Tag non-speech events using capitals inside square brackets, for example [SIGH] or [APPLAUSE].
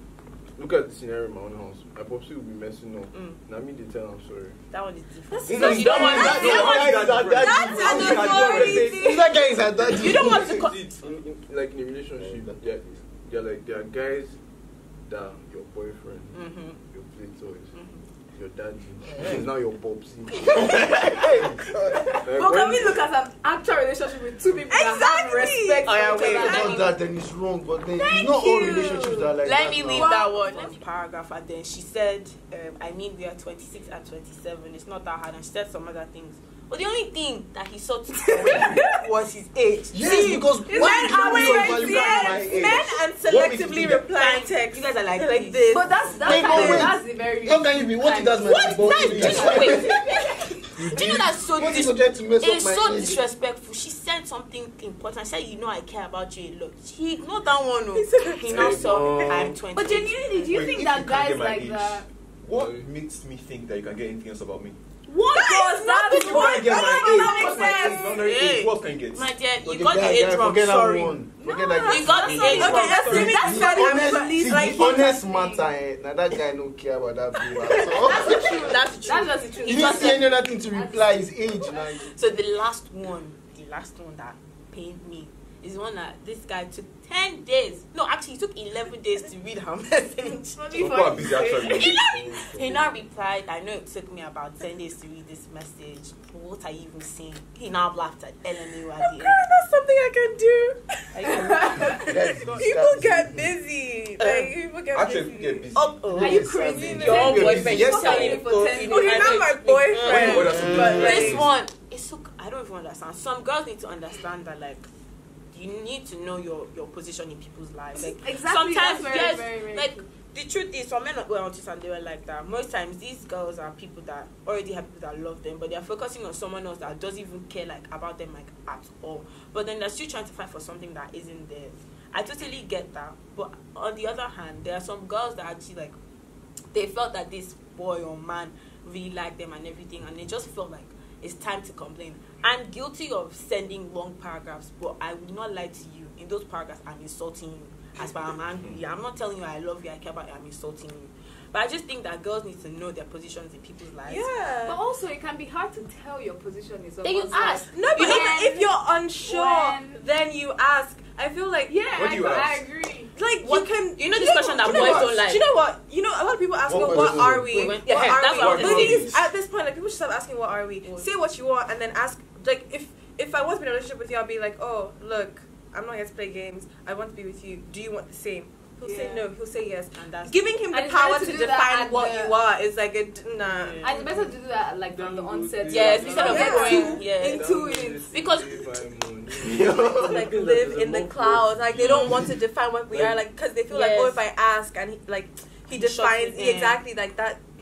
You, look at the scenario in my own house. My popsy will be messing up. Mm. Now me they tell I'm sorry. That one is different. So you don't want that- you don't want that- that- that- That's that- an that- authority. That guy is a daddy. You don't want to co- See, in- in- like in a relationship, there, there are like there are guys that are your boyfriend, Mhm. your play toys. Mhm. There your daddy. He's now your popsy. But [LAUGHS] can we look at an actual relationship with two people that have Exactly. respect Oh, yeah, for each other? not that, then it's wrong. But then it's not all relationships that are like Let that. me now. leave Wow. that one in paragraph and then she said, um, I mean we are 26 and 27. It's not that hard and she said some other things. But the only thing that he saw to [LAUGHS] was his age. Yes, because Men why are my yes, men and selectively think that- reply Like, text. you guys are like, like this. But that's that's, Wait, of, wait. that's the very How can you be? What if that's my What? That is wait. [LAUGHS] Do you know that's so dis- It's so age? disrespectful. She said something important. She said, "You know, I care about you a lot." He ignored that one. Oh. He now saw. I'm 20. But genuinely, do you Wait, think that guys like age, that? What makes me think that you can get anything else about me? What does that the mean? point. Get my That age. makes What's my sense. age? No, no, age. Hey. What can you get? My dear, you Okay, got the guy, age guy, wrong. forget that Sorry. one. Forget No, that. You got the That's age not- wrong. Okay, Sorry. assuming The that's honest, police, see, like, the honest he- matter, eh, now that guy don't care about that babe. That's the So, truth. That's the That's truth. just the truth. he didn't say any other thing to reply his age. Now. So the last one, the last one that pained me is one that this guy took 10 days. No, actually, he took 11 days to read her [LAUGHS] message. Some people busy actually. He now replied, I know it took me about 10 days to read this message. What are you even saying? He now laughed at LMU at the end. That's something I can do. [LAUGHS] People disgusting. get busy. Like people get Actually, busy. get busy. Oh, oh. Are you crazy? Your own You're boyfriend, you're Yes, telling sir. For 10 you know, Oh, he's I not my boyfriend. When you order But like, This one, it's so I don't even understand. Some girls need to understand that like you need to know your your position in people's lives. Like Exactly, sometimes very, yes, very, very like true. the truth is some men were autistic and they were like that. Most times these girls are people that already have people that love them, but they are focusing on someone else that doesn't even care like about them like at all. But then they're still trying to fight for something that isn't theirs. I totally get that. But on the other hand, there are some girls that actually like they felt that this boy or man really liked them and everything, and they just felt like it's time to complain. I'm guilty of sending long paragraphs, but I will not lie to you. In those paragraphs, I'm insulting you. As far I'm hmm. angry, I'm not telling you I love you, I care about you, I'm insulting you. But I just think that girls need to know their positions in people's lives. Yeah. But also, it can be hard to tell your position in Then you ask. No, but When- if you're unsure, when- then you ask. I feel like Yeah, What do you I, I ask? agree. Like What- you can. you know this know- question that boys what? don't like? Do you know what? You know a lot of people ask, What well, what question? are we? Wait, What yeah, are that's we? what But the thing thinking. is, at this point, like people should stop asking what are we. What? Say what you want, and then ask. Like if if I want to be in a relationship with you, I'll be like, oh look, I'm not here to play games. I want to be with you. Do you want the same? He'll say no. He'll say yes. And that's Giving him the power to to define what the- you are is like a d- nah. Yeah. And it's better to do that like from the onset. Yes, instead of going- too yeah. into it. Because- like live in the clouds. Like they don't want to define what we Like- are. Like because they feel like oh if I ask and he, like he He defines it exactly like that.